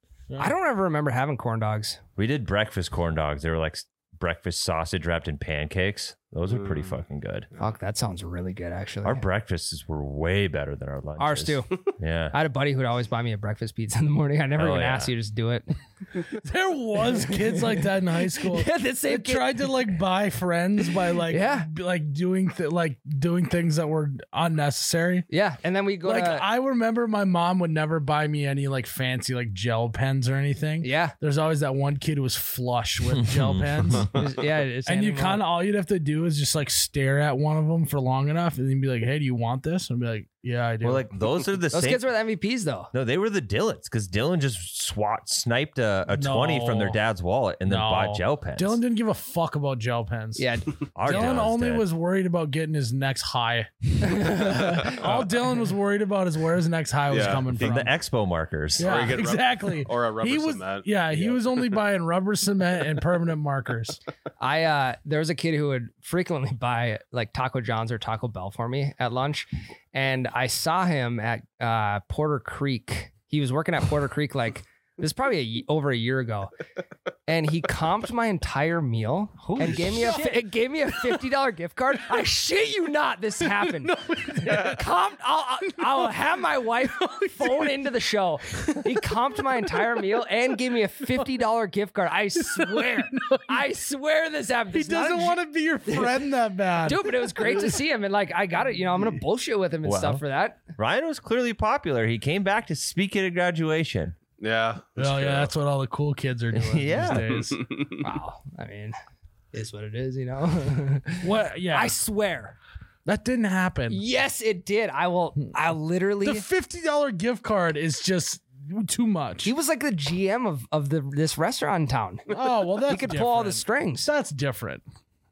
I don't ever remember having corn dogs. We did breakfast corn dogs. They were like s- breakfast sausage wrapped in pancakes. Those were pretty Mm. fucking good. Fuck, that sounds really good actually. Our breakfasts were way better than our lunches. Ours too. Yeah. I had a buddy who'd always buy me a breakfast pizza in the morning. I never Hell even Oh, yeah. asked you, just do it. There was kids like that in high school. yeah, the They same kid. tried to like buy friends by like Yeah. b- like doing th- like doing things that were unnecessary. Yeah, and then we go Like to I remember my mom would never buy me any like fancy like gel pens or anything. yeah, There's always that one kid who was flush with gel pens. Just- yeah. It's And you handing them kind of all you'd have to do is just like stare at one of them for long enough, and then be like, "Hey, do you want this?" And I'd be like, Yeah, I do. Well, like those are the Those same. kids were the MVPs though. no, they were the Dillons because Dylan just swat sniped a, a twenty from their No. dad's wallet and then No. bought gel pens. Dylan didn't give a fuck about gel pens. Yeah. Our Dylan Dylan's only dad. was worried about getting his next high. All Dylan was worried about is where his next high was Yeah. coming the, from. the expo markers. yeah, Or you get rub- exactly. or a rubber he was, cement. yeah, he Yeah. was only buying rubber cement and permanent markers. I uh there was a kid who would frequently buy like Taco John's or Taco Bell for me at lunch. And I saw him at uh Porter Creek. He was working at Porter Creek like this is probably a, ye- over a year ago. And he comped my entire meal and gave me a fi- it gave me a $50 gift card. I shit you not this happened. comped I'll, I'll I'll have my wife phone into the show. He comped my entire meal and gave me a $50 gift card. I swear. I swear this happened. He It's not a doesn't j- want to be your friend that bad. dude. But it was great to see him, and like I got it. You know, I'm gonna bullshit with him and Wow. stuff for that. Ryan was clearly popular. He came back to speak at a graduation. Yeah. Well, Oh, yeah, that's what all the cool kids are doing Yeah. these days. Wow, I mean, is what it is, you know. What? Yeah, I swear, that didn't happen. yes, it did. I will. I literally. The fifty dollar gift card is just too much. he was like the GM of of the this restaurant in town. oh well, that's He could pull all the different. strings. That's different.